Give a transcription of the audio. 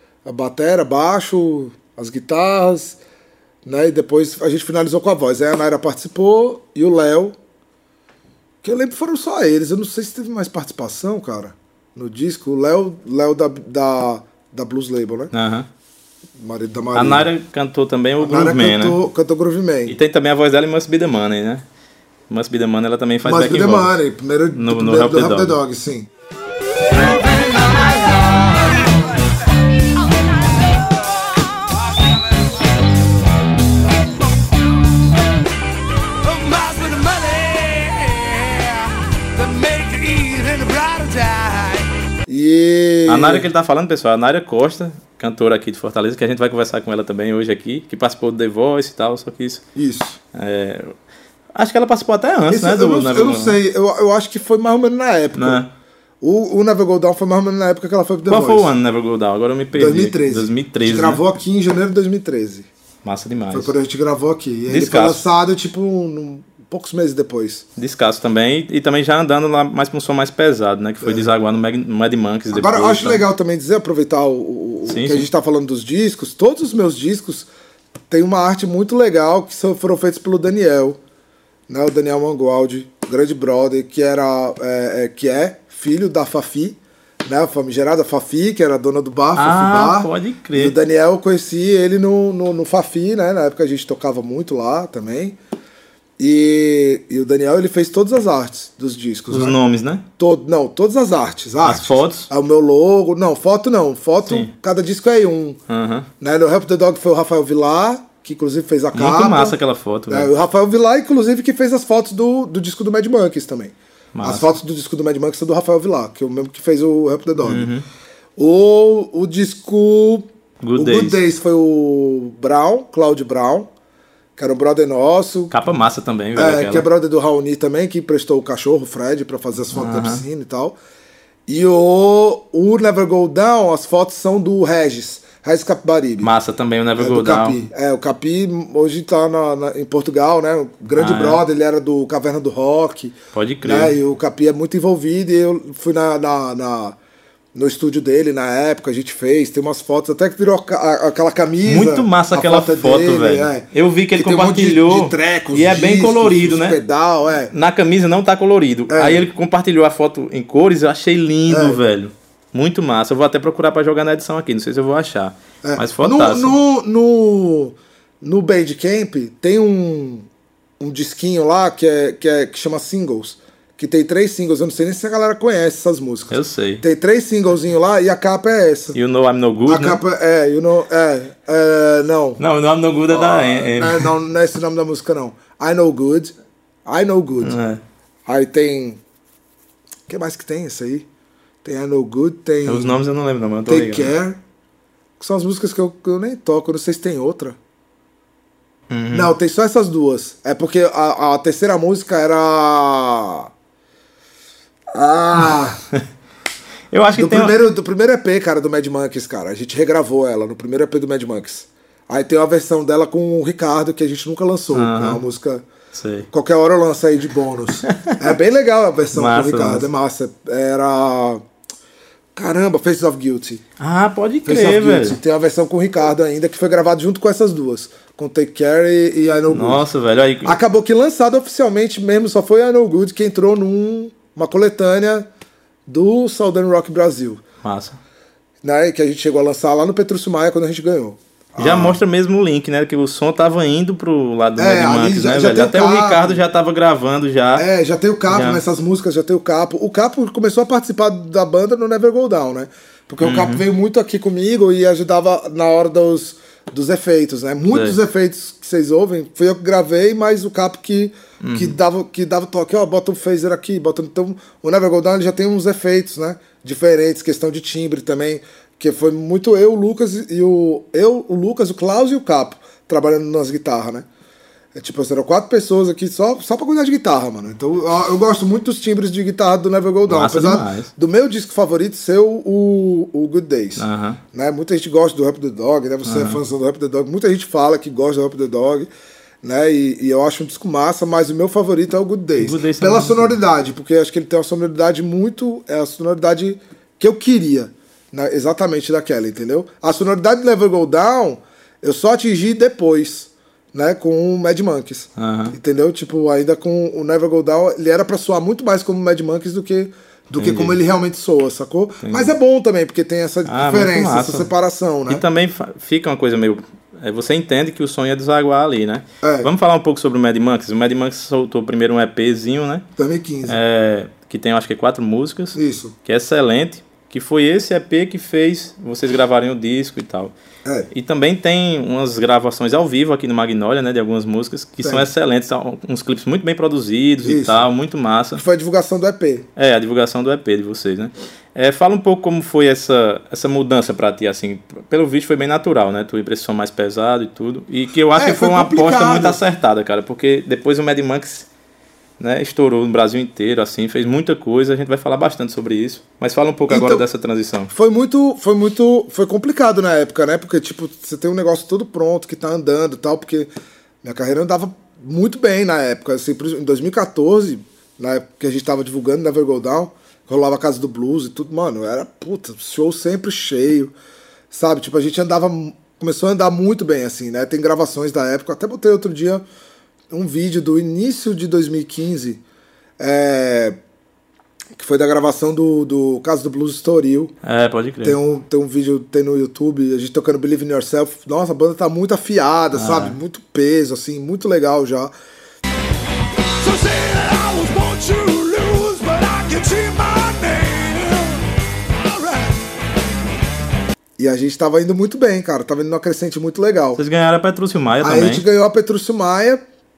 A batera, baixo, as guitarras. Né? E depois a gente finalizou com a voz. Aí a Naira participou e o Léo. Que eu lembro foram só eles. Eu não sei se teve mais participação, cara. No disco. O Léo, Léo da, da, da Blues Label, né? Aham. Marido da A Maria. Nara cantou também o A Groove Man, né? cantou, cantou Groove Man. E tem também a voz dela em Must Be The Money, né? Must Be The Money ela também faz Mas backing The. Money, primeiro No- do, no primeiro Help do the Help the Dog. Dog, sim. E. A Nária que ele tá falando, pessoal, a Nária Costa, cantora aqui de Fortaleza, que a gente vai conversar com ela também hoje aqui, que participou do The Voice e tal, só que isso. Isso. é, Acho que ela participou até antes, Esse né? eu, Do não, eu não sei, eu, eu acho que foi mais ou menos na época. Né? O, o Never Go Down foi mais ou menos na época que ela foi pro The Qual foi Voice. o ano Never Go Down? Agora eu me perdi. 2013. 2013. A gente né? gravou aqui em janeiro de 2013. Massa demais. Foi quando a gente gravou aqui. E ele foi lançado, tipo, num- poucos meses depois. Descasso também. E também já andando lá mais pra um som mais pesado, né? Que foi desaguar no, Mad Monkeys depois. É. Agora, eu acho tá? legal também dizer, aproveitar o, o- Sim, que sim. a gente tá falando dos discos. Todos os meus discos têm uma arte muito legal que foram feitos pelo Daniel, né? O Daniel Mangualdi, grande brother, que era é, é, que é filho da Fafi, né? A famigerada Fafi, que era dona do bar, Fafi Ah, Bar. pode crer. E o Daniel, eu conheci ele no, no, no Fafi, né? Na época a gente tocava muito lá também. E, e o Daniel, ele fez todas as artes dos discos. Os né? nomes, né? Todo, não, todas as artes. artes. fotos? É o meu logo. Não, foto não. Foto, Sim. cada disco é um. Aham. Né? No Help the Dog foi o Rafael Vilar, que inclusive fez a Muito capa. massa aquela foto, É, velho. o Rafael Vilar, inclusive, que fez as fotos do, do disco do Mad Monkeys também. Massa. As fotos do disco do Mad Monkeys são do Rafael Vilar, que é o mesmo que fez o Help the Dog. Uhum. O, o disco. Good o Days. Good Days foi o Brown, Claude Brown, que era um brother nosso. Capa massa também, velho. É, aquela. que é brother do Raoni também, que emprestou o cachorro, o Fred, pra fazer as fotos da piscina e tal. E o, o Never Go Down, as fotos são do Regis, Regis Capibaribe. Massa também o Never É, Go do Down. Capi. É, o Capi hoje tá na- na- em Portugal, né? O grande Ah, é. brother, ele era do Caverna do Rock. Pode crer. Né? E o Capi é muito envolvido e eu fui na, na- na- no estúdio dele na época, a gente fez, tem umas fotos, até que virou a aquela camisa. Muito massa aquela foto, dele, velho. é. Eu vi que ele tem um de- compartilhou. de trecos, e é bem discos, colorido, os né? Pedal, é. Na camisa não tá colorido. É. Aí ele compartilhou a foto em cores, eu achei lindo, É. velho. Muito massa. Eu vou até procurar pra jogar na edição aqui, não sei se eu vou achar. É. Mas no, fantástico. no, no, no Bandcamp tem um, um disquinho lá que, é, que, é, que chama Singles. Que tem três singles. Eu não sei nem se a galera conhece essas músicas. Eu sei. Tem três singlezinhos lá e a capa é essa. O No I'm No Good, a né? capa é, you know, é, é, não. Não, o No I'm No Good é da M. É, não, não é esse o nome da música, não. I Know Good. I Know Good. É. Aí tem. O que mais que tem isso aí? Tem I Know Good, tem. Os nomes eu não lembro, não, mas eu tô Take ligado. Care. Que são as músicas que eu, que eu nem toco. Eu não sei se tem outra. Uhum. Não, tem só essas duas. É porque a, a terceira música era. Ah! Eu acho que do, tem. uma- primeiro, do primeiro EP, cara, do Mad Monkeys, cara. A gente regravou ela no primeiro EP do Mad Monkeys. Aí tem uma versão dela com o Ricardo, que a gente nunca lançou. que É uma música. Sei. Qualquer hora eu lanço aí de bônus. é bem legal a versão Massa, com o Ricardo, é massa. Era. Caramba, Faces of Guilty. Ah, pode crer, of Guilty. velho. Tem a versão com o Ricardo ainda, que foi gravado junto com essas duas. Com Take Care e, e I Know Good. Nossa, velho. Aí, Acabou que lançado oficialmente mesmo, só foi I Know Good que entrou numa coletânea do Southern Rock Brasil. massa. Né, que a gente chegou a lançar lá no Petrúcio Maia quando a gente ganhou. Já mostra mesmo o link, né? Que o som tava indo pro lado do É, já- né, já velho? Até o. Ricardo já tava gravando já. É, já tem o Capo Já. nessas músicas, já tem o Capo. O Capo começou a participar da banda no Never Go Down, né? Porque Uhum. o Capo veio muito aqui comigo e ajudava na hora dos, dos efeitos, né? Muitos efeitos que vocês ouvem, fui eu que gravei, mas o Capo que, Uhum. que, dava, que dava toque, ó, bota um phaser aqui, bota. Então, o Never Go Down ele já tem uns efeitos, né? Diferentes, questão de timbre também. Que foi muito eu, o Lucas e o. Eu, o Lucas, o Klaus e o Capo trabalhando nas guitarras, né? É tipo, eram quatro pessoas aqui só, só pra cuidar de guitarra, mano. Então eu, eu gosto muito dos timbres de guitarra do Never Go Down. Massa apesar demais. do meu disco favorito ser o, o, o Good Days. Né? Muita gente gosta do Rap the Dog, né? Você é fãzão do Rap the Dog. Muita gente fala que gosta do Rap the Dog. Né? E, e eu acho um disco massa, mas o meu favorito é o Good Days. Good Days Pela também. sonoridade, porque acho que ele tem uma sonoridade muito. É a sonoridade que eu queria. né? Exatamente daquela, entendeu? A sonoridade do Never Go Down eu só atingi depois. Né, com o Mad Monkeys. Aham. Entendeu? Tipo, ainda com o Never Go Down, ele era pra soar muito mais como Mad Monkeys do que, do que Entendi. como ele realmente soa, sacou? Mas é bom também, porque tem essa Ah, diferença, essa separação, né? E também fica uma coisa meio. É, Você entende que o som ia desaguar ali, né? É. Vamos falar um pouco sobre o Mad Monkeys. O Mad Monkeys soltou primeiro um EPzinho, né? 2015. É, que tem acho que quatro músicas. Isso. Que é excelente. Que foi esse EP que fez vocês gravarem o disco e tal. É. E também tem umas gravações ao vivo aqui no Magnolia, né? De algumas músicas que Tem. são excelentes. Uns clipes muito bem produzidos e Isso. tal, muito massa. Foi a divulgação do EP. É, a divulgação do EP de vocês, né? É, fala um pouco como foi essa, essa mudança pra ti, assim. Pelo visto foi bem natural, né? Tu ir pra esse som mais pesado e tudo. E que eu acho É, que foi, foi uma aposta complicado. muito acertada, cara. Porque depois o Mad Monks né, estourou no Brasil inteiro, assim. Fez muita coisa. A gente vai falar bastante sobre isso. Mas fala um pouco agora Então- dessa transição. Foi muito, foi muito, foi complicado na época, né? Porque, tipo, você tem um negócio todo pronto, que tá andando e tal, porque minha carreira andava muito bem na época. Assim, em 2014, na época que a gente tava divulgando Never Go Down, rolava a Casa do Blues e tudo, mano, era, puta, show sempre cheio, sabe? Tipo, a gente andava, começou a andar muito bem, assim, né? Tem gravações da época, até botei outro dia um vídeo do início de 2015, é, que foi da gravação do, do Caso do Blues Estoril. É, pode crer. Tem um, tem um vídeo tem no YouTube, a gente tocando Believe in Yourself. Nossa, a banda tá muito afiada, sabe? Muito peso, assim, muito legal já. So say that I was born to lose, but I can see my name. Alright. E a gente tava indo muito bem, cara. Tava indo numa crescente muito legal. Vocês ganharam a Petrúcio Maia Aí a também. gente ganhou a Petrúcio Maia.